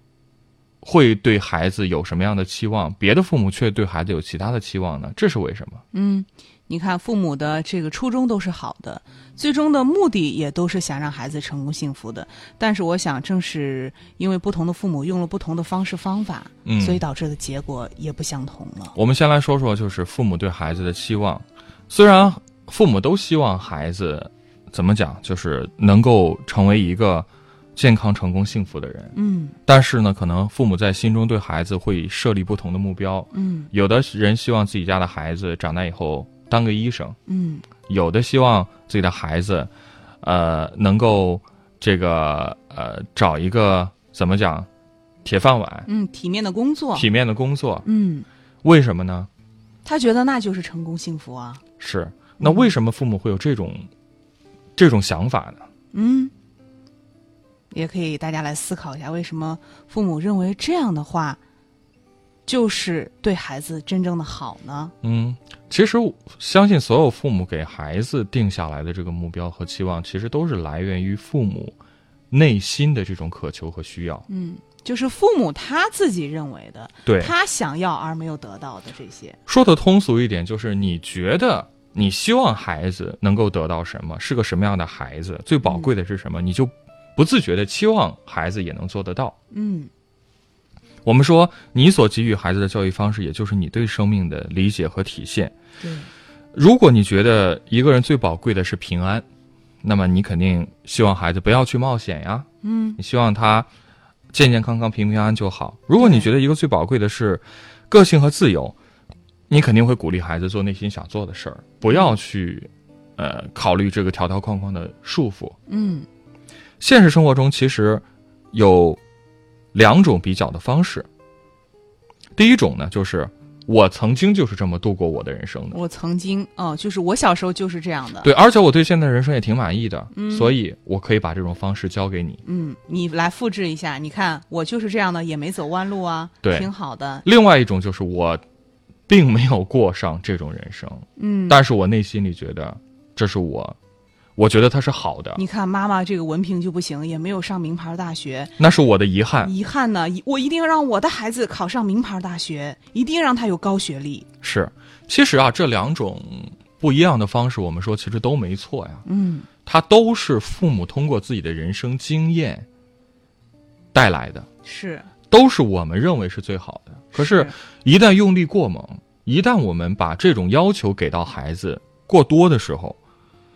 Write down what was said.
会对孩子有什么样的期望，别的父母却对孩子有其他的期望呢？这是为什么？嗯，你看父母的这个初衷都是好的，最终的目的也都是想让孩子成功幸福的。但是我想，正是因为不同的父母用了不同的方式方法，嗯所以导致的结果也不相同了。我们先来说说，就是父母对孩子的期望。虽然父母都希望孩子怎么讲，就是能够成为一个健康、成功、幸福的人，嗯但是呢，可能父母在心中对孩子会设立不同的目标。嗯有的人希望自己家的孩子长大以后当个医生，嗯有的希望自己的孩子，呃，能够这个呃找一个怎么讲，铁饭碗、嗯，体面的工作，体面的工作。嗯，为什么呢？他觉得那就是成功幸福啊。是，那为什么父母会有这种这种想法呢？嗯，也可以大家来思考一下，为什么父母认为这样的话就是对孩子真正的好呢？嗯，其实我相信所有父母给孩子定下来的这个目标和期望，其实都是来源于父母内心的这种渴求和需要。嗯，就是父母他自己认为的，对，他想要而没有得到的这些。说的通俗一点，就是你觉得你希望孩子能够得到什么，是个什么样的孩子，最宝嗯贵的是什么，你就不自觉的期望孩子也能做得到。嗯我们说，你所给予孩子的教育方式，也就是你对生命的理解和体现。对，如果你觉得一个人最宝贵的是平安，那么你肯定希望孩子不要去冒险呀，嗯你希望他健健康康、平平安安就好。如果你对觉得一个最宝贵的是个性和自由，你肯定会鼓励孩子做内心想做的事儿，不要去呃考虑这个条条框框的束缚。嗯现实生活中其实有两种比较的方式，第一种呢，就是我曾经就是这么度过我的人生的，我曾经哦，就是我小时候就是这样的。，对，而且我对现在的人生也挺满意的，所以我可以把这种方式交给你。嗯，你来复制一下，你看我就是这样的，也没走弯路啊，对挺好的。另外一种就是我并没有过上这种人生，嗯，但是我内心里觉得这是我，我觉得它是好的，你看妈妈这个文凭就不行，也没有上名牌大学，那是我的遗憾。遗憾呢，一我一定要让我的孩子考上名牌大学，一定让他有高学历。是，其实啊，这两种不一样的方式，我们说其实都没错呀，嗯它都是父母通过自己的人生经验带来的，，是，都是我们认为是最好的。可是，一旦用力过猛，一旦我们把这种要求给到孩子过多的时候，